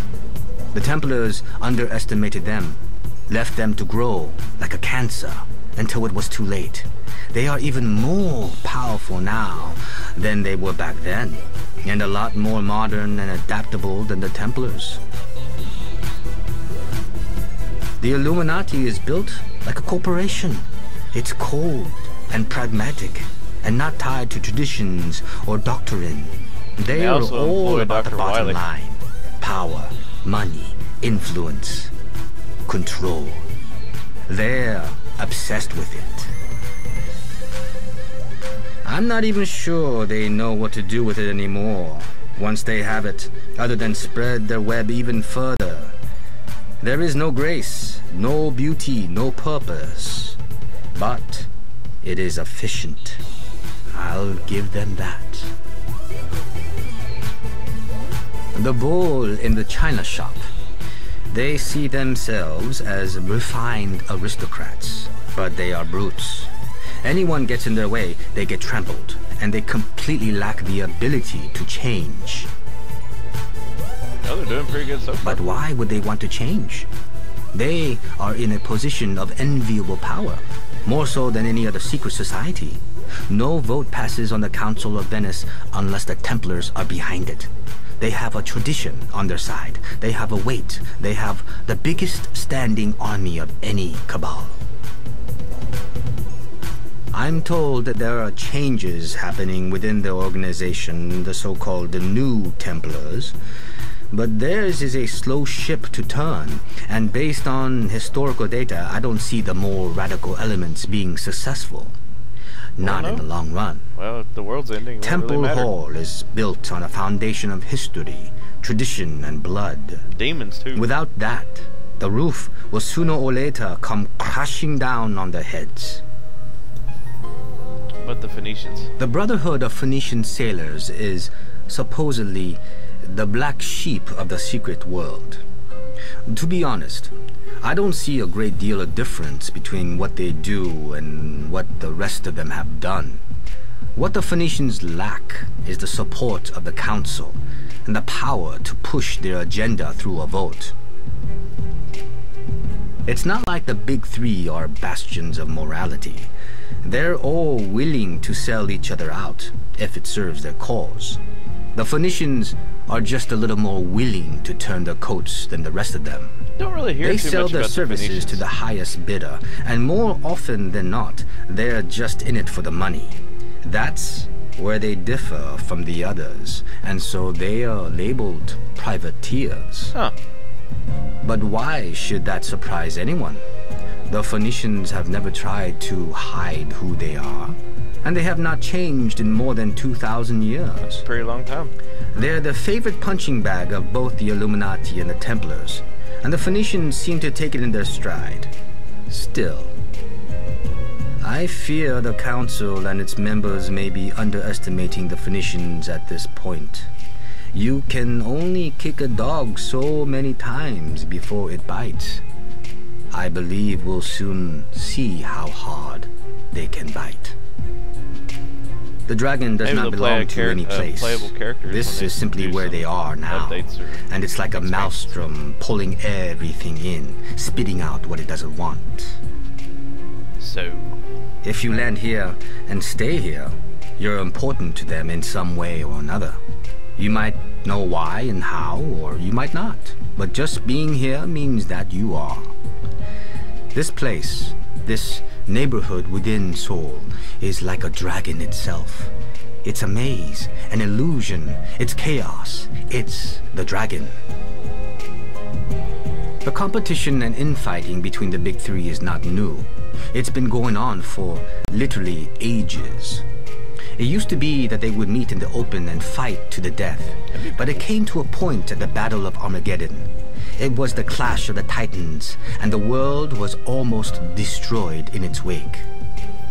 The Templars underestimated them, left them to grow like a cancer until it was too late. They are even more powerful now than they were back then, and a lot more modern and adaptable than the Templars. The Illuminati is built like a corporation. It's cold and pragmatic and not tied to traditions or doctrine. They, They are all about the bottom Wiley. line. Power, money, influence, control. They're obsessed with it. I'm not even sure they know what to do with it anymore. Once they have it, other than spread their web even further. There is no grace, no beauty, no purpose. But it is efficient. I'll give them that. The bull in the china shop. They see themselves as refined aristocrats, but they are brutes. Anyone gets in their way, they get trampled, and they completely lack the ability to change. Doing pretty good so far. But why would they want to change? They are in a position of enviable power, more so than any other secret society. No vote passes on the Council of Venice unless the Templars are behind it. They have a tradition on their side. They have a weight. They have the biggest standing army of any cabal. I'm told that there are changes happening within the organization, the so-called New Templars. But theirs is a slow ship to turn, and based on historical data, I don't see the more radical elements being successful. Not in the long run. Well, the world's ending. Temple really. Hall is built on a foundation of history, tradition, and blood. Demons too. Without that, the roof will sooner or later come crashing down on their heads. but the Phoenicians. The Brotherhood of Phoenician Sailors is supposedly the black sheep of the secret world. To be honest, I don't see a great deal of difference between what they do and what the rest of them have done. What the Phoenicians lack is the support of the Council and the power to push their agenda through a vote. It's not like the big three are bastions of morality. They're all willing to sell each other out if it serves their cause. The Phoenicians are just a little more willing to turn their coats than the rest of them. Don't really hear They sell their about the services to the highest bidder, and more often than not, they're just in it for the money. That's where they differ from the others, and so they are labeled privateers. Huh. But why should that surprise anyone? The Phoenicians have never tried to hide who they are, and they have not changed in more than 2,000 years. Pretty long time. They're the favorite punching bag of both the Illuminati and the Templars, and the Phoenicians seem to take it in their stride. Still, I fear the Council and its members may be underestimating the Phoenicians at this point. You can only kick a dog so many times before it bites. I believe we'll soon see how hard they can bite. The dragon does Maybe not belong to any uh, place. characters This is simply where they are now. And it's like a maelstrom pulling everything in, spitting out what it doesn't want. So, If you land here and stay here, you're important to them in some way or another. You might know why and how, or you might not. But just being here means that you are. This place, this neighborhood within Seoul, is like a dragon itself. It's a maze, an illusion, it's chaos, it's the dragon. The competition and infighting between the big three is not new. It's been going on for literally ages. It used to be that they would meet in the open and fight to the death, but it came to a point at the Battle of Armageddon. It was the clash of the titans, and the world was almost destroyed in its wake.